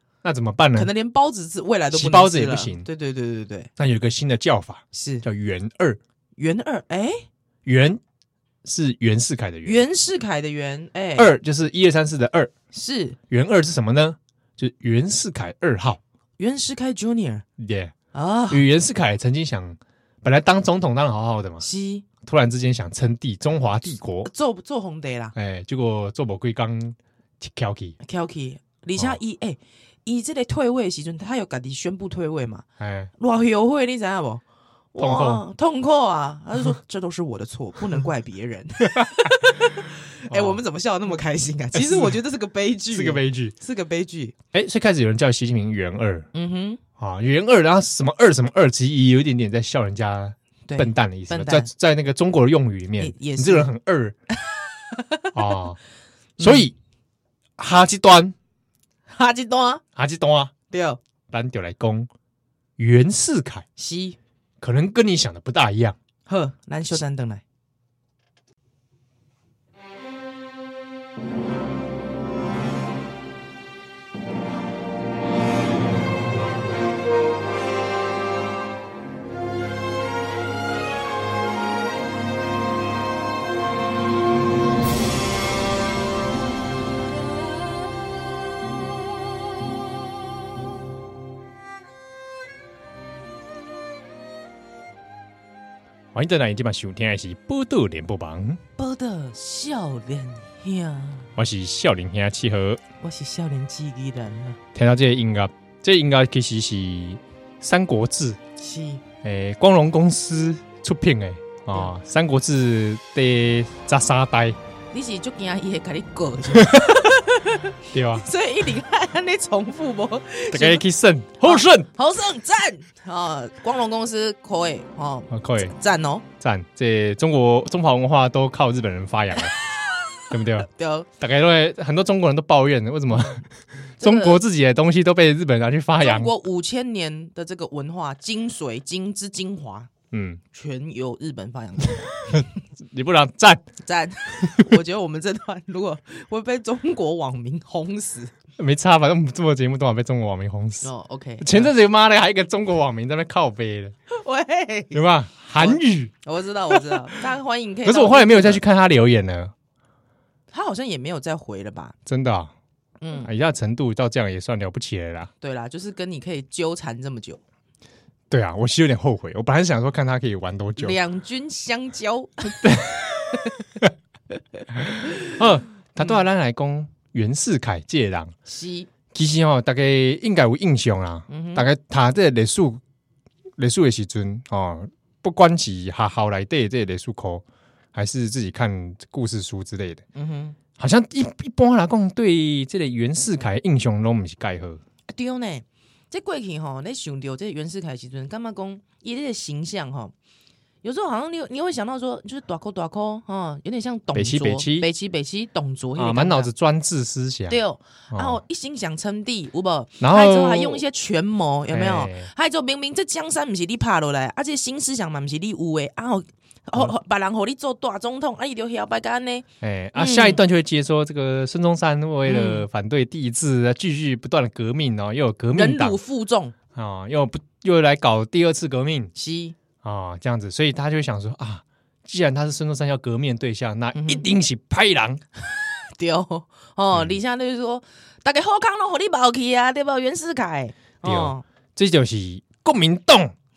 那怎么办呢可？能连包子是未来都不洗能包子也吃不了行对对对对对，那有一个新的叫法是叫元二，袁二，哎、元是袁世凯的元，袁世凯的袁，哎、二就是一二三四的二，是元二是什么呢？就是袁世凯二号，袁世凯 Junior 耶、啊，与袁世凯曾经想，本来当总统当的好好的嘛，是突然之间想称帝中华帝国，做做红的啦哎，结果做某贵刚 k i ，Kelky，李佳哦一，哎、伊这个退位的时阵，他有家己宣布退位嘛，哎，偌后悔，你知影无？痛苦哇，痛苦啊！他就说 这都是我的错，不能怪 别人。 哎、我们怎么笑得那么开心 啊？其实我觉得这个悲剧，哦是个，悲剧，是个悲剧。哎，所以开始有人叫习近平元二嗯哼，啊，元二，然后什么二什么二，其实也有一点点在笑人家对，笨蛋的意思，哎笨在蛋在那个中国的用语里面也，也你是这个人很 二啊，所嗯以哈基端哈基多哈基端啊，对，咱就来攻袁世凯，是可能跟你想的不大一样。好，咱小等等来。欢迎再来，今晚收听的是《波多连播榜》，报道少年兄，我是少林兄七和。我是少年机器人啊，听到这个音乐，这个音乐其实是《三国志》是诶、光荣公司出品诶啊，三国志》第十三代你是足惊伊会甲你过，对 ？吧所以一直安尼重复无。大家去 胜后胜，侯胜赞啊，光荣公司可以哦，啊，可以赞哦，赞！这中国中华文化都靠日本人发 扬了，对不对？对，大概都会很多中国人都抱怨，为什么这中个国自己的东西都被日本拿去发扬中？国五千年的这个文化精髓、精之精华，嗯，全由日本发扬。你不然赞。赞！我觉得我们这段如果会被中国网民轰死没差，反正我们做节目都好被中国网民轰死。哦。OK，前阵子妈的还有一个中国网民在那边靠背了，喂，有没有？韩语，哦我知道，我 知道，大家欢迎可以到。可是我后来没有再去看他留言了，他好像也没有再回了吧？真的啊、嗯，哎呀，程度到这样也算了不起了啦。对啦，就是跟你可以纠缠这么久，对啊，我其实有点后悔，我本来想说看他可以玩多久。两军相交。 嗯，他对咱来讲，袁世凯这人，西，其实哦，大概应该有印象啦。嗯大哼，概他这个历史历史的时阵哦，不管是学校内底的这个历史课，还是自己看故事书之类的，嗯哼，好像一一般来讲，对这个袁世凯的印象拢不是盖好。啊对呢。这过去吼，你想到这袁世凯的时阵，干嘛讲伊这个形象吼？有时候好像你你会想到说，就是短裤短裤哈，有点像董北齐卓，北齐北齐北齐董卓那个啊，感满脑觉子专制思想，对，哦然后一心想称帝，有无？然后还之后还用一些权谋，有没有哎？还之后明明这江山不是你拍落来，而且新思想嘛不是你有的，啊，嗯哦，别人和你做大总统，啊，伊就摇摆干呢，哎啊，嗯下一段就会接说这个孙中山为了反对帝制，啊，继续不断的革命哦，又有革忍命党辱负重，啊，又不又来搞第二次革命是 啊，这样子，所以他就会想说啊，既然他是孙中山要革命的对象，那嗯哼一定是拍狼对哦。嗯李湘就是说，大家好康拢和你保去啊，对不？袁世凯，对哦，这就是国民党